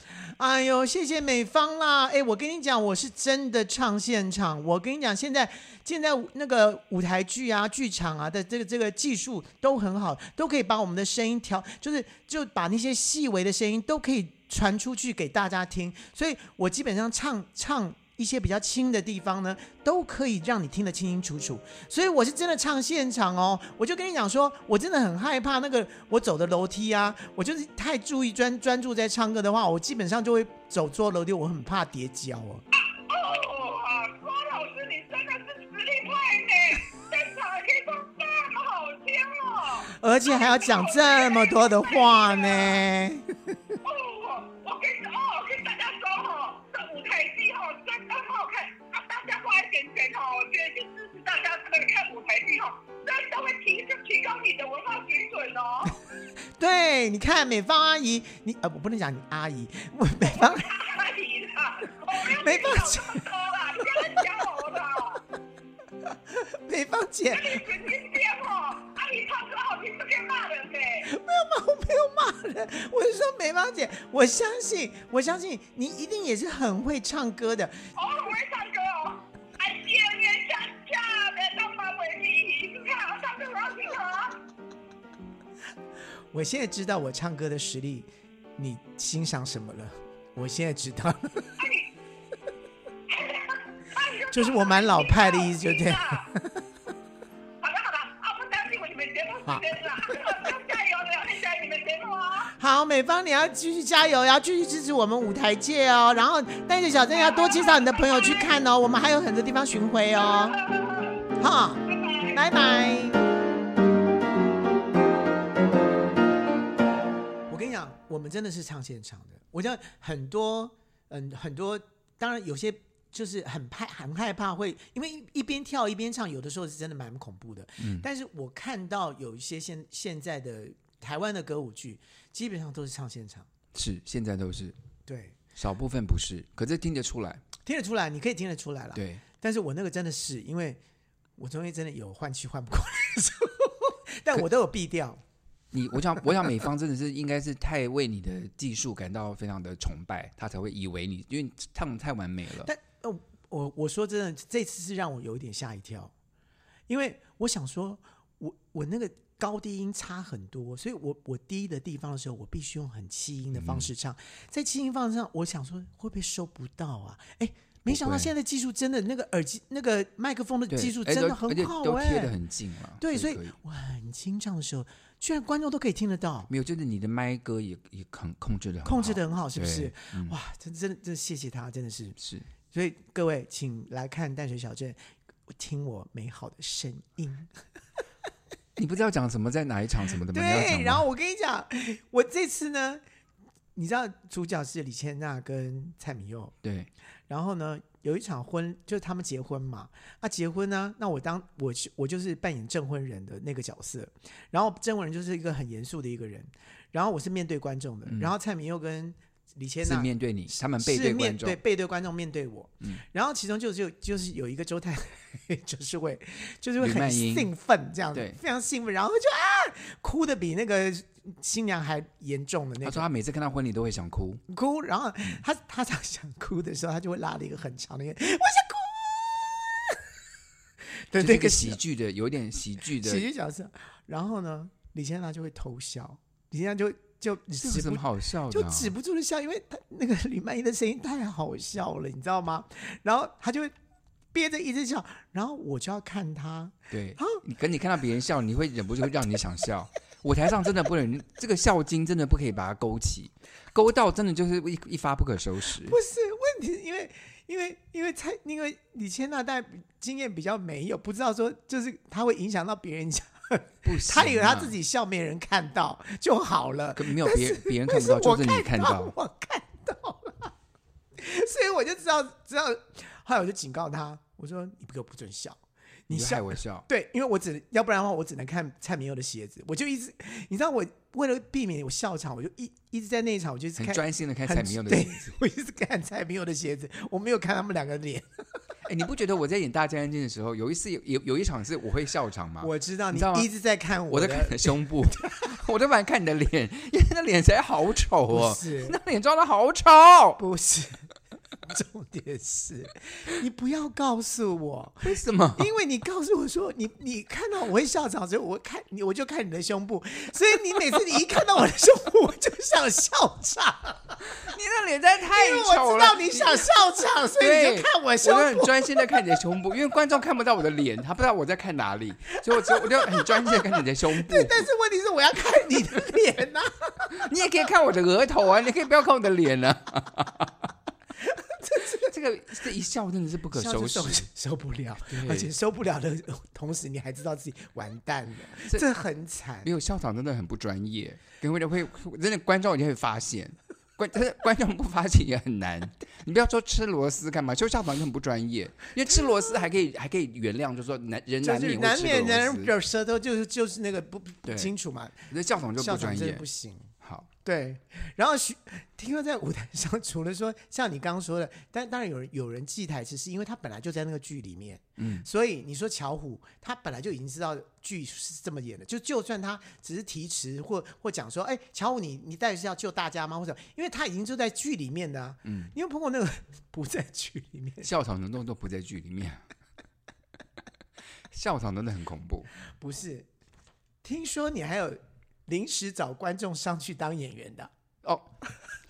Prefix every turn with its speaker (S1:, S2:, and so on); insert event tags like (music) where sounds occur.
S1: 哎呦，谢谢美方啦！哎，我跟你讲，我是真的唱现场。我跟你讲，现在现在那个舞台剧啊、剧场啊的这个这个技术都很好，都可以把我们的声音调，就是就把那些细微的声音都可以传出去给大家听。所以我基本上唱唱。一些比较轻的地方呢，都可以让你听得清清楚楚。所以我是真的唱现场哦，我就跟你讲说，我真的很害怕那个我走的楼梯啊，我就是太注意专专注在唱歌的话，我基本上就会走错楼梯，我很怕跌跤哦。
S2: 啊哦，啊，郭老师，你真的是实力派呢，现场还可以唱大哦
S1: 而且还要讲这么多的话呢。
S2: 哦，我跟你说哦，我跟大家说哦，这舞台剧哦真的好看啊！大家花一点钱哦，我觉得就支持大家这个看舞台剧哦，真的会提提高你的文化水准哦。
S1: 对，你看美芳阿姨，你呃，我不能讲你阿姨，我美芳
S2: 阿姨啦，我没有听到这么多啦，你不要再讲我了。
S1: 美芳姐，
S2: 你神经病哦！阿姨唱歌好听，就可以骂人呢。
S1: 没有骂，我没有骂人，我是说美芳姐，我相信，我相信你一定也是很会唱歌的。
S2: 我很会唱歌哦，俺今年想嫁的那么美丽，你看我唱歌好听啊吗？
S1: 我现在知道我唱歌的实力，你欣赏什么了？我现在知道 (laughs) 了，
S2: (laughs)
S1: 就是我蛮老派的意思，就对了。
S2: 好了好了，啊，不担心我你们节目时间了， (laughs) 加油，我会加油你们节目啊！
S1: 好，美芳，你要继续加油，要继续支持我们舞台界哦。然后带着小珍要多介绍你的朋友去看哦，我们还有很多地方巡回哦。哈，拜
S2: 拜拜。
S1: 拜。我跟你讲，我们真的是唱现场的。我讲很多，嗯，很多，当然有些就是很怕，很害怕会，因为一一边跳一边唱，有的时候是真的蛮恐怖的。
S3: 嗯
S1: 但是我看到有一些现现在的台湾的歌舞剧，基本上都是唱现场，
S3: 是现在都是
S1: 对，
S3: 少部分不是，可是听得出来，
S1: 听得出来，你可以听得出来了。
S3: 对，
S1: 但是我那个真的是，因为我中间真的有换气换不过来的时候， (laughs) 但我都有避掉。
S3: 你，我想，我想美方真的是应该是太为你的技术感到非常的崇拜，他才会以为你，因为唱得太完美了。
S1: 但呃，我我说真的，这次是让我有一点吓一跳，因为我想说，我我那个高低音差很多，所以我我低的地方的时候，我必须用很气音的方
S3: 嗯
S1: 式唱，在气音方式上，我想说会不会收不到啊？哎。没想到
S3: 不会
S1: 现在的技术真的，那个耳机、那个麦克风的
S3: 对，
S1: 技术
S3: 而且
S1: 真
S3: 都
S1: 的很
S3: 而且
S1: 好
S3: 都
S1: 哎、
S3: 贴得很近了。
S1: 对，所以
S3: 可以
S1: 我很清唱的时候，居然观众都可以听得到，
S3: 没有，就是你的麦歌也也控控制的
S1: 控制的很好，是不是
S3: 对？嗯
S1: 哇，真真的真的谢谢他，真的是。
S3: 是
S1: 所以各位，请来看淡水小镇，听我美好的声音。
S3: 你不知道讲什么在哪一场什么的吗？你要讲
S1: 对，
S3: 吗
S1: 然后我跟你讲，我这次呢，你知道主角是李千娜跟蔡明佑，
S3: 对
S1: 然后呢，有一场婚，就是他们结婚嘛。啊，结婚呢，那我当我是我就是扮演证婚人的那个角色，然后证婚人就是一个很严肃的一个人，然后我是面对观众的，
S3: 嗯
S1: 然后蔡明佑跟李千
S3: 是
S1: 娜
S3: 面对你，他们背
S1: 是
S3: 对
S1: 面
S3: 观众
S1: 对，背对观众面对我，
S3: 嗯
S1: 然后其中就就就是有一个周太， (laughs) 就是会就是会
S3: 吕
S1: 很
S3: 曼英
S1: 兴奋这样子
S3: 对，
S1: 非常兴奋，然后就啊哭的比那个新娘还严重的那
S3: 他
S1: 种
S3: 说他每次看到婚礼都会
S1: (laughs)
S3: 想哭，
S1: 哭，然后他
S3: 嗯
S1: 他常想哭的时候，他就会拉了一个很长的一个，我想哭啊的
S3: 就是
S1: 那
S3: 一个
S1: 个
S3: 喜
S1: 小
S3: 剧的，有点喜剧的
S1: 喜，剧角色，然后呢，李千娜就会偷笑，李千娜就就
S3: 这有
S1: 止
S3: 什
S1: 不
S3: 么好笑
S1: 就
S3: 的啊？
S1: 止不住的笑，因为他那个李曼英的声音太好笑了，你知道吗？然后他就会憋着一直笑，然后我就要看他，
S3: 对
S1: 啊，
S3: 你可你看到别人笑，你会忍不住会让你想笑。舞台上真的不能，这个笑筋真的不可以把它勾起，勾到真的就是一一发不可收拾
S1: 不。是问题，因为因为因为蔡因为李千娜带经验比较没有，不知道说就是他会影响到别人
S3: (laughs)
S1: 讲，
S3: 不行啊，
S1: 他以为他自己笑没人看到就好了，
S3: 可没有别人别人看
S1: 但
S3: 不
S1: 是
S3: 到，
S1: 我
S3: 就是你看
S1: 到
S3: 到，。
S1: 我看到了，所以我就知道知道，后来我就警告他，我说你不给我不准笑，你
S3: 你就害
S1: 笑
S3: 我笑，
S1: 对，因为我只能，要不然的话，我只能看蔡明佑的鞋子。我就一直，你知道，我为了避免我笑场，我就一一直在那一场，我就一直
S3: 很
S1: 看，
S3: 专心的看
S1: 很
S3: 蔡明佑的
S1: 对 (laughs)
S3: 戏。，
S1: 我一直看蔡明佑的鞋子，我没有看他们两个脸。
S3: 哎，你不觉得我在演《大战安静》的时候，有一次有有有一场是我会笑场吗？
S1: 我知道
S3: 啊你
S1: 你
S3: 知道吗
S1: 一直在看
S3: 我在
S1: 的，
S3: 看你的胸 (laughs) 部，我都不敢看你的脸，因为那脸才好丑
S1: 不
S3: 哦，
S1: 是
S3: 那脸装的好丑，
S1: 不是，重点是，你不要告诉我，
S3: (laughs) 为什么？
S1: 因为你告诉我说你你看到我会笑场，所以我看你我就看你的胸部，所以你每次你一看到我的胸部，我就想笑场。
S3: 你的脸真的太
S1: 因为
S3: 丑了，
S1: 我知道你想笑
S3: (laughs)
S1: 场，所以你
S3: 对，
S1: 就看我胸
S3: 我就很
S1: 部。
S3: 专心的看你的胸部，因为观众看不到我的脸，他不知道我在看哪里，所以我只有我就很专心的看你的胸部。
S1: 但是问题是，我要看你
S3: (laughs)
S1: 的脸呐、
S3: (laughs) 你也可以看我的额头啊，你可以不要看我的脸啊。这个这一笑真的是不可收拾
S1: 收，收不了，
S3: (laughs) 对
S1: 而且受不了的同时，你还知道自己完蛋了，
S3: 这
S1: 这很惨
S3: 没。有校长真的很不专业，跟会会真的观众也会发现，观但是观众不发现也很难。你不要说吃螺丝干嘛，就校长就很不专业，因为吃螺丝还可以还可以原谅，就说难人
S1: 就
S3: 难
S1: 是
S3: 免
S1: 难
S3: 会
S1: 免
S3: 吃
S1: 人
S3: 螺丝，
S1: 的舌头就是就是那个不不
S3: 对
S1: 清楚嘛，
S3: 那校长就
S1: 校
S3: 不
S1: 长
S3: 专
S1: 真的
S3: 业
S1: 不。行。
S3: 好，
S1: 对，然后徐听说在舞台上，除了说像你刚刚说的，但当然有人有人记台词，是因为他本来就在那个剧里面，
S3: 嗯，
S1: 所以你说巧虎他本来就已经知道剧是这么演的，就就算他只是提词或或讲说，哎，巧虎你你到底是要救大家吗？或者因为他已经就在剧里面的、啊，嗯，你有碰过那个 (laughs) 不在剧里面？
S3: 校长的动作不在剧里面，校长真的很恐怖。
S1: 不是，听说你还有临时找观众上去当演员的，
S3: 哦，